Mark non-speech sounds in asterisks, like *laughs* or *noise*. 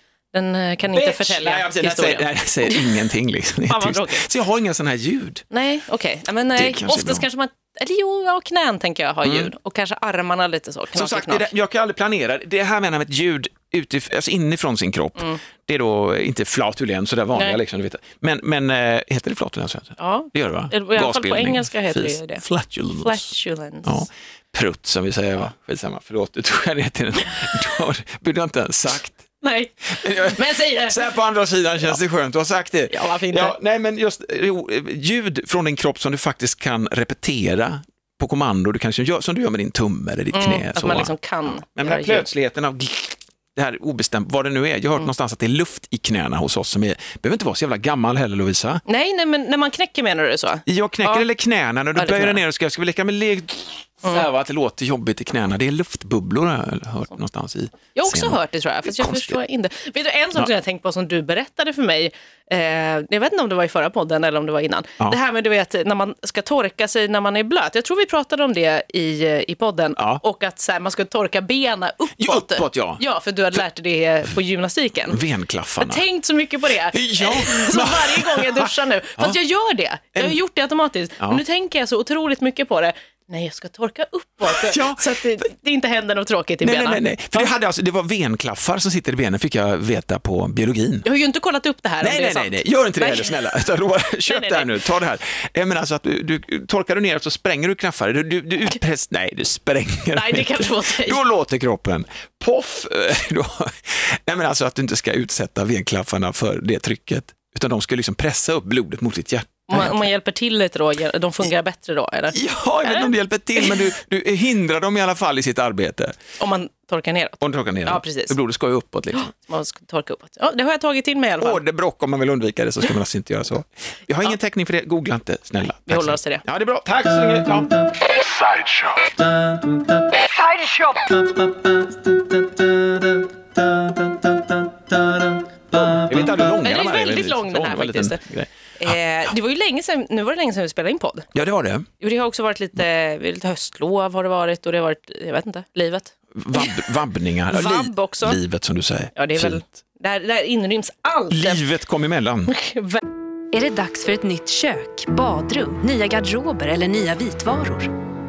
Den eh, kan inte Bitch! förtälja nej, jag, historien. säger, nej, jag säger ingenting. *laughs* Liksom. Det Fan. Så jag har inga sådana här ljud. Nej, okej. Ja, Men Det nej, kanske är oftast kanske man... Eller jo, ja, knän tänker jag har ljud. Och kanske armarna lite så. Som knak i sagt, det där, jag kan aldrig planera. Det här menar jag med ett ljud utif- alltså inifrån sin kropp. Det är då inte flatulens, så där vanliga. Mm. Nej. Liksom, du vet. Men, men äh, heter det flatulens? Ja, Det gör det va? I alla fall på engelska heter det Fis. ju det. Flatulence. flatulence. Ja. Prutt som vi säger, va? skitsamma, förlåt, du tog jag ner till. Du har- borde jag inte ens sagt. Nej, men säg det. Så här på andra sidan känns det skönt, du har sagt det. Ja, varför inte? Ja, nej, men just jo, ljud från din kropp som du faktiskt kan repetera på kommando, du kan liksom gör, som du gör med din tumme eller ditt knä. Mm, att så, man liksom kan Men den här plötsligheten av det här obestämt, vad det nu är. Jag har hört Mm. någonstans att det är luft i knäna hos oss som är, behöver inte vara så jävla gammal heller Lovisa. Nej, nej, men när man knäcker menar du så? Jag knäcker Ja. eller knäna, när du Ja, böjer ner och ska, ska vi leka med lek, så här, va, att det låter jobbigt i knäna. Det är luftbubblor har jag hört någonstans i Jag har också scenen. hört det tror jag, fast jag Konstigt. förstår inte. Vet du, en sak som jag tänkt på som du berättade för mig, eh, jag vet inte om det var i förra podden eller om det var innan. Ja. Det här med du vet, när man ska torka sig när man är blöt. Jag tror vi pratade om det i, eh, i podden. Ja. Och att så här, man ska torka benen uppåt. Ja, uppåt, ja. Ja, för du hade lärt dig det på gymnastiken. Jag Venklaffarna. har tänkt så mycket på det. Ja. *laughs* Så varje gång jag duschar nu. Fast jag gör det. Jag har gjort det automatiskt. Men nu tänker jag så otroligt mycket på det. Nej, jag ska torka uppåt. *laughs* Ja. Så att det, det inte händer något tråkigt i Nej, nej, benen. nej, nej. För det, hade alltså, det var venklaffar som sitter i benen, fick jag veta på biologin. Jag har ju inte kollat upp det här om Nej, det är nej, sant. nej, nej, gör inte det Nej. heller snälla. *laughs* Köp nej, det här nej. nu, ta det här. Menar alltså att du, du torkar du ner så spränger du knaffar. Du, du, du *laughs* utpress, nej, du spränger Nej, det kan inte. säga. Då låter kroppen poff. eh, Då. Nej, men alltså att du inte ska utsätta venklaffarna för det trycket. Utan de ska liksom pressa upp blodet mot ditt hjärta. Om man, om man hjälper till lite Roger, de fungerar bättre då? Eller? Ja, jag vet inte om det hjälper till, men du, du hindrar dem i alla fall i sitt arbete. Om man torkar neråt? Om du torkar ner Ja, precis. För blodet ska ju uppåt liksom. *gasps* Man ska torka uppåt. Ja, det har jag tagit till mig i alla fall. Åderbråck, om man vill undvika det så ska man alltså inte göra så. Jag har ingen täckning för det, googla inte snälla. Vi Tack håller så oss till det. Ja, det är bra. Tack så länge. Ja. Jag vet inte hur långa Den är de här väldigt lång, den här, faktiskt. Eh, det var ju länge sedan, nu var det länge sedan vi spelade in podd. Ja, det var det. Det har också varit lite, lite höstlov har det varit och det har varit, jag vet inte, livet. Vab, vabbningar. Vabb också. Livet som du säger. Ja, det är väl, Fint. där, där inryms allt. Livet kom emellan. *laughs* Är det dags för ett nytt kök, badrum, nya garderober eller nya vitvaror?